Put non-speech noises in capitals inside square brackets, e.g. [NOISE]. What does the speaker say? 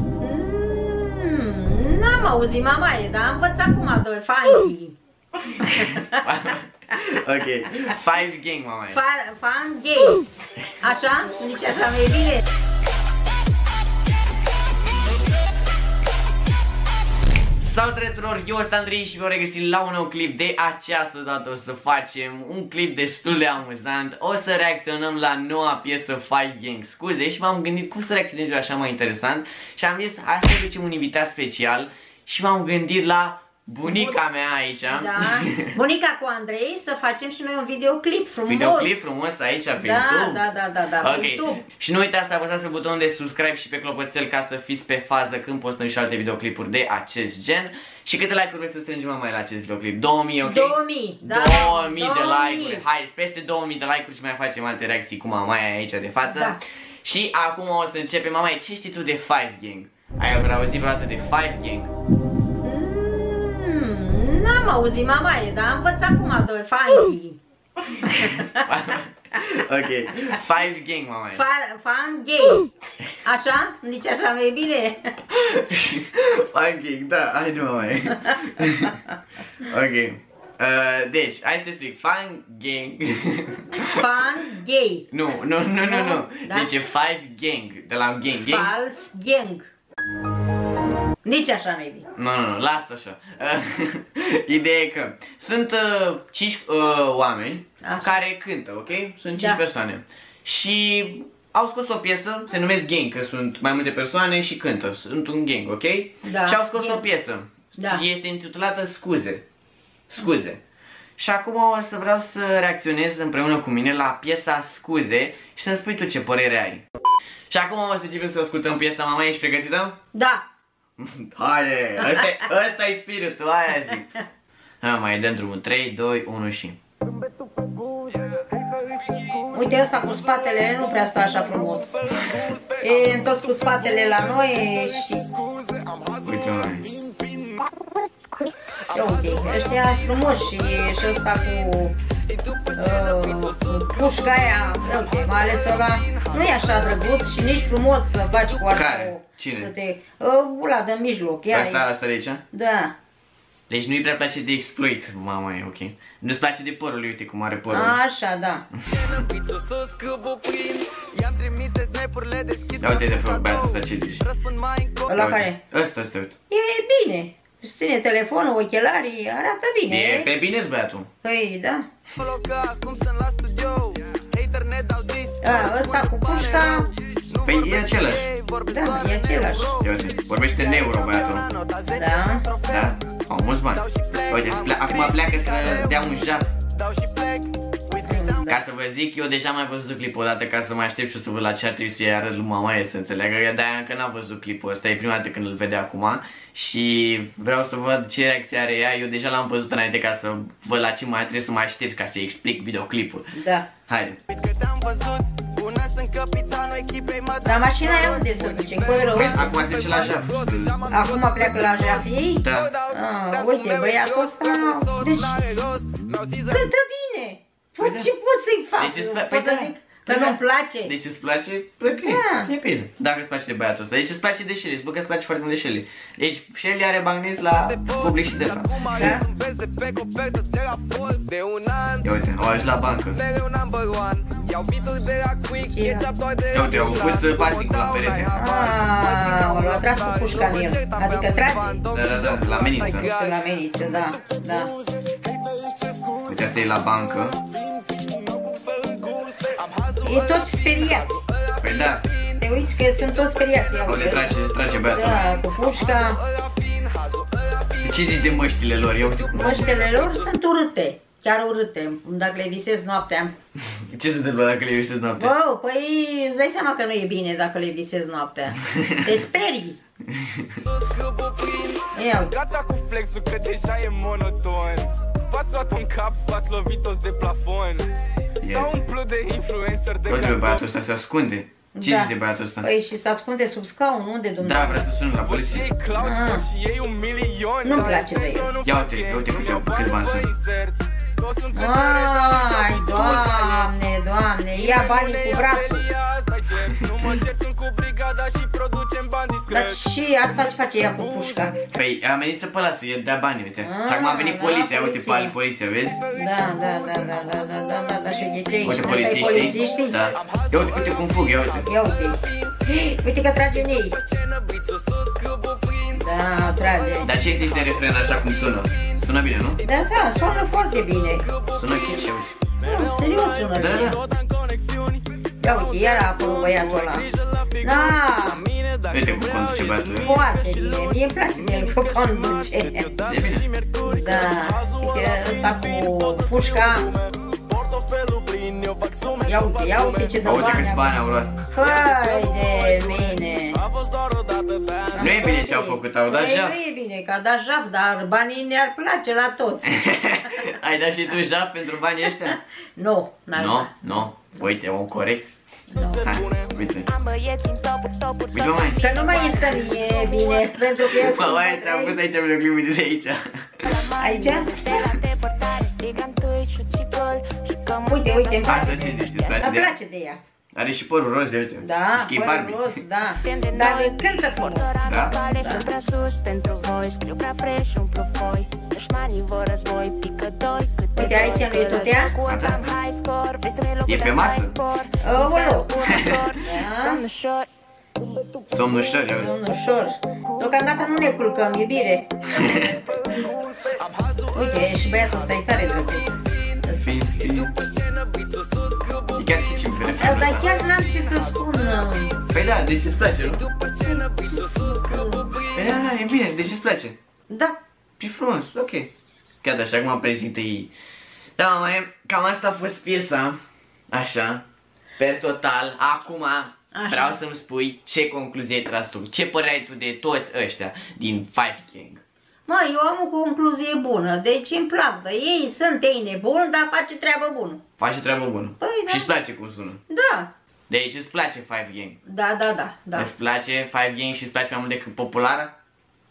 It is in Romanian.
Mm, N-am auzit mamaie, dar am învățat cum doi funky. [LAUGHS] ok, Five Gang, mama. Fa- Fan gay. Așa? Nici așa mai e bine? Salut tuturor, eu sunt Andrei și vă regăsi la un nou clip de această dată. O să facem un clip destul de amuzant. O să reacționăm la noua piesă Five Gang. Scuze și m-am gândit cum să reacționez eu așa mai interesant. Și am zis hai să ducem un invitat special. Și m-am gândit la bunica mea aici Da. [LAUGHS] Bunica cu Andrei să facem și noi un videoclip frumos. Videoclip frumos aici pe Da, YouTube da, da, da, da, pe Ok, YouTube. și nu uitați să apăsați pe butonul de subscribe și pe clopoțel ca să fiți pe fază când postăm și alte videoclipuri de acest gen Și câte like-uri vreți să strângem mai la acest videoclip? 2000, ok? 2000, da. 2000 de 2000. like-uri, hai, peste 2000 de like-uri și mai facem alte reacții cu mamaia aici de față Da. Și acum o să începem, mamaia, ce știi tu de Five Gang? Ai auzit vreodată de Five Gang? Mm, N-am auzit mamaie, dar am învățat cum doi funky. [LAUGHS] ok, Five Gang, mamaia Fa- Fan gay. Așa? Nici așa mai e bine? [LAUGHS] Five Gang, da, hai de mamaia [LAUGHS] Ok Uh, deci, hai să te explic, Fan Gang Fan gay. Nu, nu, nu, nu, nu. Da? Deci e Five Gang, de la gang. gang. Fals gang. Nici așa mai e bine. Nu, nu, nu, lasă așa. Uh, [LAUGHS] Ideea e că sunt uh, 5 uh, oameni Așa. care cântă, ok? Sunt 5 Da. persoane. Și au scos o piesă, se numesc gang, că sunt mai multe persoane și cântă. Sunt un gang, ok? Da, Și au scos gang. o piesă. Da. Și este intitulată Scuze. Scuze. Și acum o să vreau să reacționez împreună cu mine la piesa Scuze și să-mi spui tu ce părere ai. Și acum o să începem să ascultăm piesa, mama, ești pregătită? Da. [LAUGHS] Haide, ăsta e, ăsta e spiritul, aia zic. Ha, mai dăm drumul, 3, 2, 1 și... Uite ăsta cu spatele nu prea stă așa frumos. E întors cu spatele la noi și... Uite, mai. Ia uite, ăștia sunt frumoși și, și ăsta cu... Uh, cu pușca aia, ia uite, mai ales ăla, nu e așa drăguț și nici frumos să faci cu Care? arcul. Cine? Să te... Uh, ăla de mijloc, ia Asta, asta de aici? Da. Deci nu-i prea place de exploit, mama e ok. Nu-ți place de părul, lui, uite cum are părul. Așa, da. Pizza sus câbul plin I-am trimite sniper-le deschid Ia uite de fapt băiatul ăsta ce zici. Răspund mai încolo Ăla Ia uite. care? Ăsta, ăsta, uite. E bine. Își ține telefonul, ochelarii, arată bine. E pe bine băiatul. Păi, da. că acum sunt la studio Hater ne dau dis A, ăsta cu pușca, Nu Păi e vorbesc cu același. Ei, vorbesc da, doar e același. Ia uite, vorbește în euro băiatul. la nota 10 Da. la trofeu Da? Au mulți bani. Uite, ple- acum pleacă să dea un jap. Dau și plec Uit câte am Ca să vă zic, eu deja am mai văzut clipul odată ca să mă aștept și eu să văd la ce ar trebui să-i arăt lui mama e, să înțeleagă. Eu de-aia încă n-am văzut clipul ăsta, e prima dată când îl vede acum și vreau să văd ce reacție are ea. Eu deja l-am văzut înainte ca să văd la ce mai trebuie să mă aștept ca să-i explic videoclipul. Da. Haide. Uit câte am văzut Bună sunt capitanul echipei mă Dar mașina e unde se duce? Încolo? Păi, acum se duce la jaf. Acum pleacă la Jafii? Da. Ah, uite, băiatul ăsta, deci cântă bine. Păi ce pot să-i fac? Deci îți pla- Pot păi să da. Zic că Păi da. nu-mi place? Deci îți place? Păi ok, Da. e bine. Dacă îți place de băiatul ăsta. Deci îți place de Shelly, spun că îți place foarte mult de Shelly. Deci Shelly are magnet la public și de asta. Da? de pe copertă de la Forbes De un an Ia uite, au ajuns la bancă. Mereu number one Iau beat de la Quick Ce? Ketchup doar de Ia uite, au pus parking la perete. Ah, l-a tras cu pușca în el. Adică trage. Da, da, da, la meniță. La meniță, da, da. Uite, asta e la bancă. E toți speriați. Păi da, Te uiți că sunt toți speriați. Ia o le uite. trage, le trage băiatul. Da, cu pușca. Ce zici de măștile lor? Ia uite cum... Măștele lor sunt urâte. Chiar urâte. Dacă le visezi noaptea. [LAUGHS] Ce se întâmplă dacă le visezi noaptea? Bă, păi îți dai seama că nu e bine dacă le visezi noaptea. [LAUGHS] Te sperii. [LAUGHS] Ia uite. Gata cu flexul că deja e monoton V-ați luat un cap, v-ați lovit toți de plafon S-au umplut de influencer de Uite, bă, carton băiatul ăsta se ascunde. Ce Da. zici de băiatul ăsta? Păi și se ascunde sub scaun, unde Da, dumneavoastră? vreau să sun la Vor și poliție. ei cloud, Ah. vor și ei un milion Nu-mi dar place de el. sezonul Ia uite, fucking, uite îmi câte- iau bani câți bani pe sunt. insert. Toți sunt Ai, doamne, doamne, ia banii cu brațul. Și asta ce face ea cu pușca? Păi a venit să pe ăla, să i dea bani, uite. Ah, Acum a venit da, poliția, uite, poliția. pal, poliția, vezi? Da, da, da, da, da, da, da, da, da, și de ce Uite Asta e polițiștii. polițiștii? Da. Ia uite, uite cum fug, ia uite. Ia uite. Uite că trage în ei. Scenă, bițul sus, câbul plin Da, trage. Dar ce zici de refren așa cum sună? Sună bine, nu? Da, da, sună foarte bine. Sună chiar și uite. Nu, serios sună Da, bine. da. Tot am conexiuni Ia uite, iar a apărut băiatul ăla. Grijă la fiecare Da, mine Dacă Uite cum vreau conduce e băiatul. foarte bine. Mie îmi place de el că conduce. E bine. și mercuri Da, uite ăsta cu pușca. Portofelul plin, eu fac sume Ia uite, ia uite ce dă Uite bani. câți bani au luat. Hai de mine. A fost doar o dată, dar Nu e bine ce au făcut, au dat Păi, jaf. Nu e bine că a dat jaf, dar banii ne-ar place la toți. [LAUGHS] Ai dat și tu jaf pentru banii ăștia? [LAUGHS] Nu, n-ar Nu, nu. Uite, om corect. Să nu mai este mie bine, pentru că eu sunt Bă, ți-am pus aici videoclipul de aici. Aici? Uite, uite. Îmi place de ea. Are și părul roz, uite. Da, și părul roz, da. Dar cântă frumos. Da? da. Dușmanii vor război, picători Câte Uite aici nu e tutea? E pe masă? Aoleu ă, [LAUGHS] da. Somn ușor. Somn ușor Somn ușor. Deocamdată nu ne culcăm, iubire [LAUGHS] Uite, și băiatul ăsta e tare drăguț. Fin, fin. E chiar chicim pe Dar refren dar ăsta. chiar n-am ce să spun. Păi da, deci îți place, nu? Păi da, da, e bine, deci îți place. Da, E frumos, ok. Chiar de așa cum prezintă ei. Da, mai cam asta a fost piesa. Așa. Per total, acum Așa. vreau să-mi spui ce concluzie ai tras tu. Ce părere ai tu de toți ăștia din Five Gang? Mă, eu am o concluzie bună, deci îmi plac de ei, sunt ei nebuni, dar face treabă bună. Faci o treabă bună. Păi, da. Și îți place cum sună. Da, Deci îți place Five Gang. da, da, da, da. Îți place Five Gang și îți place mai mult decât populară?